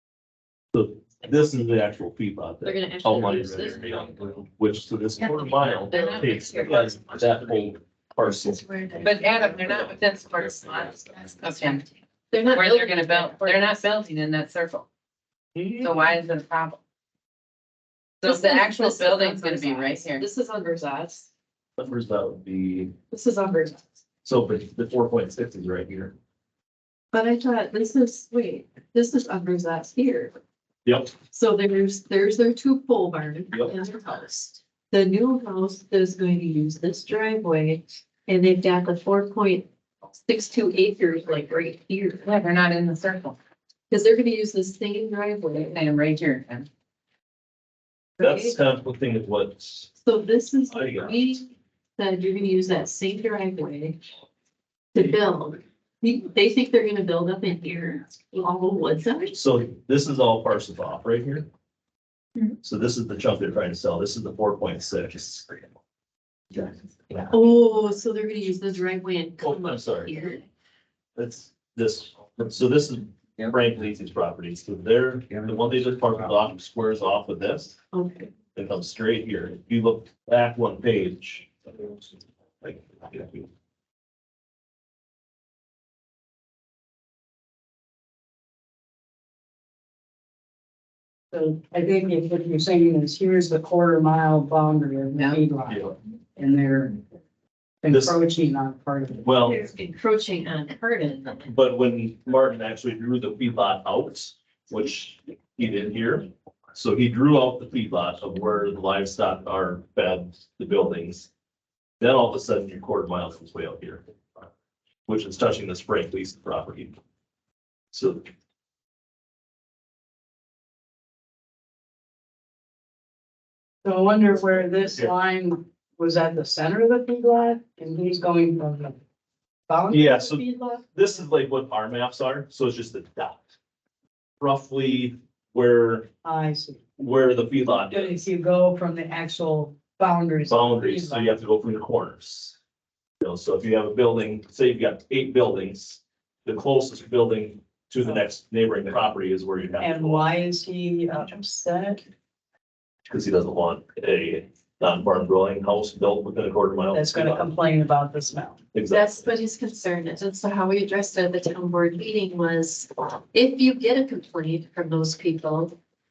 This is the actual feedlot they're that gonna actually outlined use in this. red area, which to this quarter mile They're not takes here. that whole parcel. This is where they- But Adam, they're not within square miles. Okay. They're not. Where they're building gonna build, that. they're not building in that circle. So why is it a problem? So This the is- actual this is building's on gonna be Verzaz. right here. This is on Verzaz. Numbers that would be, This is on Verzaz. so but the four point six is right here. But I thought this is, wait, this is on Verzaz here. Yep. So there's, there's their two pole barn Yep. and their house. The new house is going to use this driveway and they've got the four point six two acres like right here. Yeah, they're not in the circle. Cause they're gonna use the same driveway. I am right here. and That's conflicting with what So this is, I got it. we said you're gonna use that same driveway to build. They they think they're gonna build up in here, all the woods up. So this is all parcels off right here. Mhm. So this is the chunk they're trying to sell. This is the four point six. Oh, so they're gonna use the driveway and Oh, come I'm up sorry. here. That's this. So this is Frank Lee's property. So they're, the one they just parked off squares off with this. Okay. It comes straight here. If you look back one page. like, So I think if what you're saying is here's the quarter mile boundary of the Yeah. feedlot yeah. and they're This- encroaching on part of it. Well, They're encroaching on Hardin. but when Martin actually drew the feedlot out, which he did here. So he drew out the feedlot of where the livestock are fed, the buildings. Then all of a sudden, your quarter mile comes way out here, which is touching this Frank Lee's property. So. So I wonder where this line was at the center of the feedlot and he's going from the boundary Yeah, of so- the feedlot? This is like what our maps are, so it's just a dot. Roughly where, I see. where the feedlot But if is, you go from the actual boundaries. of the boundaries, so you feedlot, have to go from the corners. You know, so if you have a building, say you've got eight buildings, the closest building to the next neighboring property is where you have. to And go. why is he upset? because he doesn't want a non-farm dwelling house built within a quarter mile. That's gonna complain about the smell. Exactly. That's what his concern is. And so how we addressed it at the town board meeting was if you get a complaint from those people,